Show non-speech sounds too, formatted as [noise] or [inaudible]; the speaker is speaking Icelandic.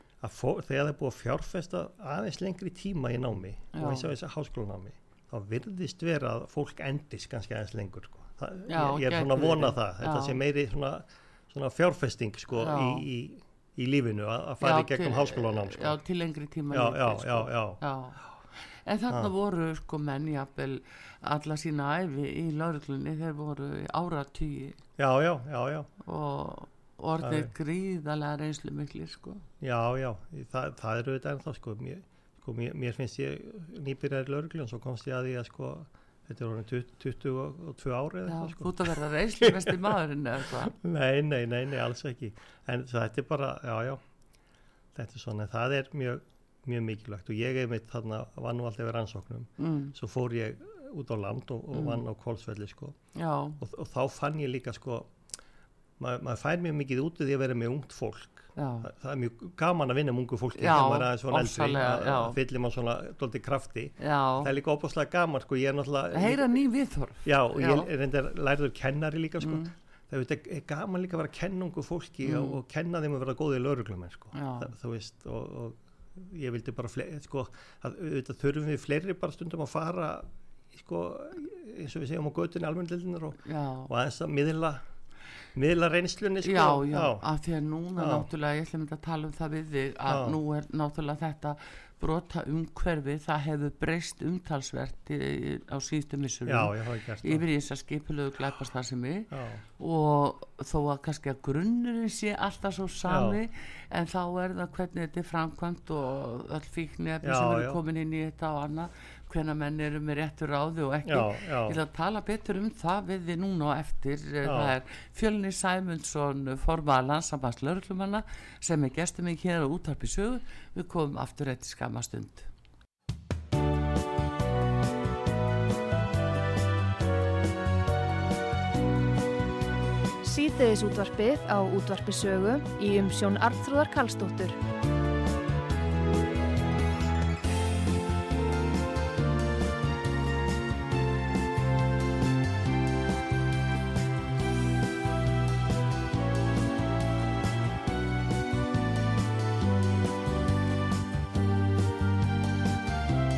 að fó, þegar það er búið að fjárfesta aðeins lengri tíma í námi Já. og eins og þessi háskólanámi þá virðist vera að fólk endist kannski aðeins lengur sko. það, Já, ég, ég er svona að vona það þetta sé meiri svona, svona fjárfesting sko í, í, í lífinu að, fara í gegnum háskólanám sko. til lengri tíma já, sko. já, já, Já. En þarna voru sko menn jafnvel alla sína æfi í lauruglunni, þeir voru í áratugji já, já, já, já. og orðið Já. gríðarlega reynslu mikli sko. Já, já, það, það er auðvitað ennþá sko, mér, sko mér, mér finnst ég nýbyrjar í lauruglun, svo komst ég að því að sko, þetta er orðin 20 22 ári eða Já, eitthvað þú sko. ert að verða reynslu mesti maðurinn eða hvað. [laughs] Nei, nei, nei, nei, alls ekki, en þetta er bara, já, já, þetta er svona, það er mjög, mjög mikilvægt og ég hef mitt þarna, var nú alltaf við rannsóknum, Mm, svo fór ég út á land og, og Mm. vann á Kolsvelli sko og, og þá fann ég líka sko, maður mað fær mjög mikið út því að vera með ungt fólk já, það, það er mjög gaman að vinna með ungu fólki þegar maður er aðeins svona eldri að- fyllir maður svona dóldi krafti það já. er líka óbúslega gaman sko, ég er náttúrulega Heyra ný viðþorf. já, og Já. ég reyndar lærður kennari líka sko. Mm. það er, gaman líka að vera að kenna ungu fólki Mm. og, og kenna þeim að vera góði lauruglumenn sko. Það, þú veist og, og ég vildi bara fle- sko, að, auðvitað þurfum við fleiri bara stundum að fara sko, eins og við segjum á götunni almennilinnar og, Já. og aðeins að miðla miðla reynslunni sko. Já, já, af því að núna Já. náttúrulega, ég ætlum að tala um það við þig að Já. nú er náttúrulega þetta brota umhverfi, það hefur breyst umtalsvert í, á síðustu missurum já, yfir í þess að skipulegu glæpast það. sem já, og þó að kannski að grunnurinn sé alltaf svo sami en þá er það hvernig þetta er framkvæmt og öll fíknefni Já, sem eru já. komin inn í þetta og annað hvenna menn eru með réttur ráði og ekki já, já. Ég ætla að tala betur um það við þið núna og eftir. Já. Já. Það er Fjölni Sæmundsson, formaða landsambands lauruglumanna sem er gestur mig hér á útarpi sögu. Við komum aftur eftir skamma stund. Síðdeðis útvarpið á útvarpi sögu í umsjón Arnþróðar Karlsdóttur.